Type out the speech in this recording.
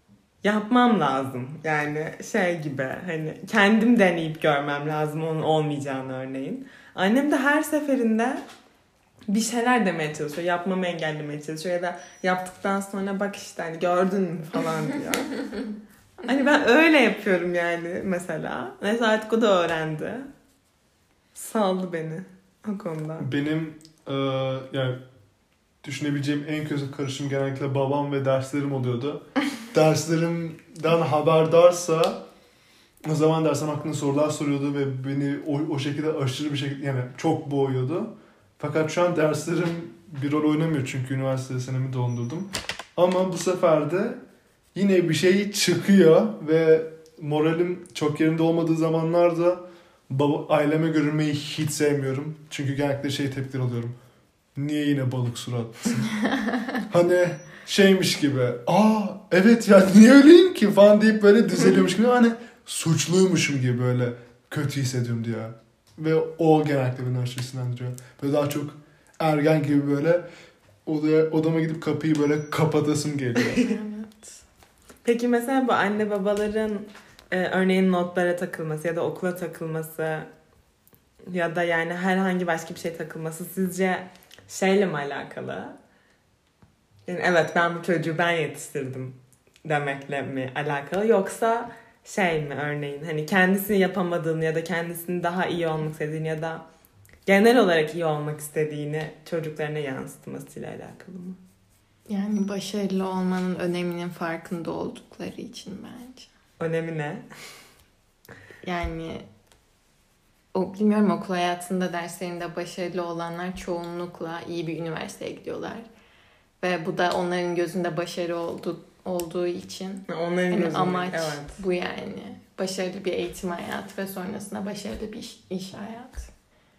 Yapmam lazım. Yani şey gibi hani kendim deneyip görmem lazım onun olmayacağını örneğin. Annem de her seferinde bir şeyler demeye çalışıyor. Yapmamı engellemeye çalışıyor ya da yaptıktan sonra bak işte hani gördün mü falan diyor. hani ben öyle yapıyorum yani mesela. Neyse artık o da öğrendi. Saldı beni o konuda. Benim e, yani düşünebileceğim en kötü karışım genellikle babam ve derslerim oluyordu. Derslerimden haberdarsa o zaman dersen hakkında sorular soruyordu ve beni o, o şekilde aşırı bir şekilde yani çok boğuyordu. Fakat şu an derslerim bir rol oynamıyor çünkü üniversite senemi dondurdum. Ama bu sefer de yine bir şey çıkıyor ve moralim çok yerinde olmadığı zamanlarda baba, aileme görünmeyi hiç sevmiyorum. Çünkü genellikle şey tepkiler alıyorum. Niye yine balık suratlısın? hani şeymiş gibi. Aa evet ya niye öyleyim ki falan deyip böyle düzeliyormuş gibi. Hani suçluymuşum gibi böyle kötü hissediyorum diye. Ve o genellikle beni aşırı sinirlendiriyor. Böyle daha çok ergen gibi böyle odaya, odama gidip kapıyı böyle kapatasım geliyor. evet. Peki mesela bu anne babaların e, örneğin notlara takılması ya da okula takılması ya da yani herhangi başka bir şey takılması sizce şeyle mi alakalı? Yani evet ben bu çocuğu ben yetiştirdim demekle mi alakalı yoksa şey mi örneğin hani kendisini yapamadığını ya da kendisini daha iyi olmak istediğini ya da genel olarak iyi olmak istediğini çocuklarına yansıtmasıyla alakalı mı? Yani başarılı olmanın öneminin farkında oldukları için bence. Önemi ne? Yani o bilmiyorum okul hayatında derslerinde başarılı olanlar çoğunlukla iyi bir üniversiteye gidiyorlar. Ve bu da onların gözünde başarı oldu, olduğu için Onların yani gözünde. amaç Evet. bu yani. Başarılı bir eğitim hayatı ve sonrasında başarılı bir iş, iş hayatı.